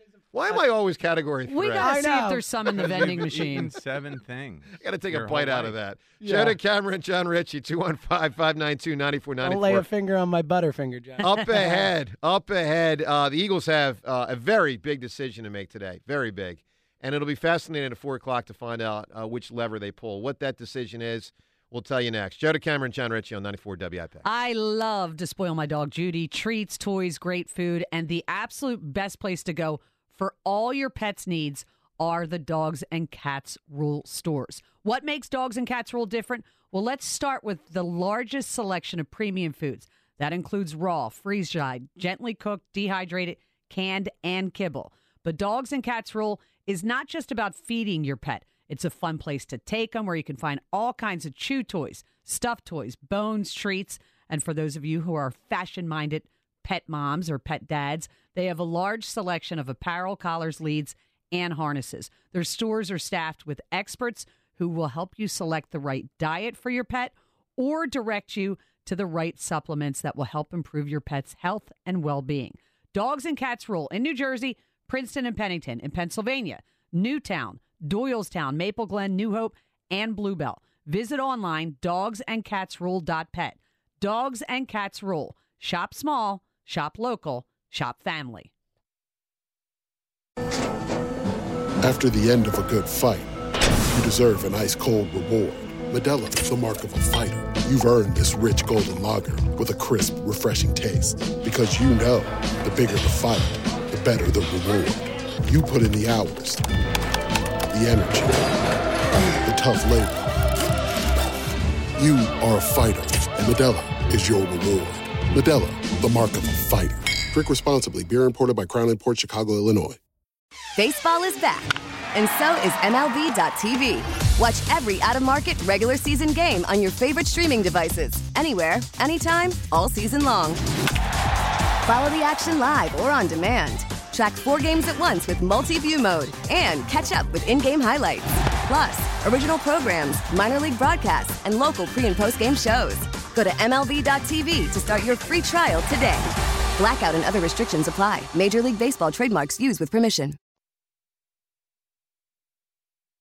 Why am I always category three? We gotta I see if there's some in the vending machine. Seven things. got to take Your a whole bite out of life. that. Yeah. Shout out Cameron, John Ritchie, 215 592 Don't lay a 9494. finger on my butterfinger, John. Up ahead, up ahead. Uh, the Eagles have uh, a very big decision to make today. Very big. And it'll be fascinating at 4 o'clock to find out uh, which lever they pull. What that decision is, we'll tell you next. Joe Cameron, John Ritchie on 94 WIP. I love to spoil my dog Judy. Treats, toys, great food, and the absolute best place to go for all your pets' needs are the Dogs and Cats Rule stores. What makes Dogs and Cats Rule different? Well, let's start with the largest selection of premium foods. That includes raw, freeze dried, gently cooked, dehydrated, canned, and kibble. But Dogs and Cats Rule is not just about feeding your pet. It's a fun place to take them where you can find all kinds of chew toys, stuffed toys, bones, treats. And for those of you who are fashion minded pet moms or pet dads, they have a large selection of apparel, collars, leads, and harnesses. Their stores are staffed with experts who will help you select the right diet for your pet or direct you to the right supplements that will help improve your pet's health and well being. Dogs and Cats Rule in New Jersey, Princeton and Pennington, in Pennsylvania, Newtown, Doylestown, Maple Glen, New Hope, and Bluebell. Visit online dogsandcatsrule.pet. Dogs and Cats Rule. Shop small, shop local, shop family. After the end of a good fight, you deserve an ice cold reward. Modelo is the mark of a fighter. You've earned this rich golden lager with a crisp, refreshing taste. Because you know the bigger the fight, the better the reward. You put in the hours, the energy, the tough labor. You are a fighter, and Modelo is your reward. Modelo, the mark of a fighter. Drink responsibly. Beer imported by Crown Port Chicago, Illinois. Baseball is back, and so is MLB.tv. Watch every out of market regular season game on your favorite streaming devices, anywhere, anytime, all season long. Follow the action live or on demand. Track four games at once with multi view mode and catch up with in game highlights. Plus, original programs, minor league broadcasts, and local pre and post game shows. Go to MLB.tv to start your free trial today. Blackout and other restrictions apply. Major League Baseball trademarks used with permission.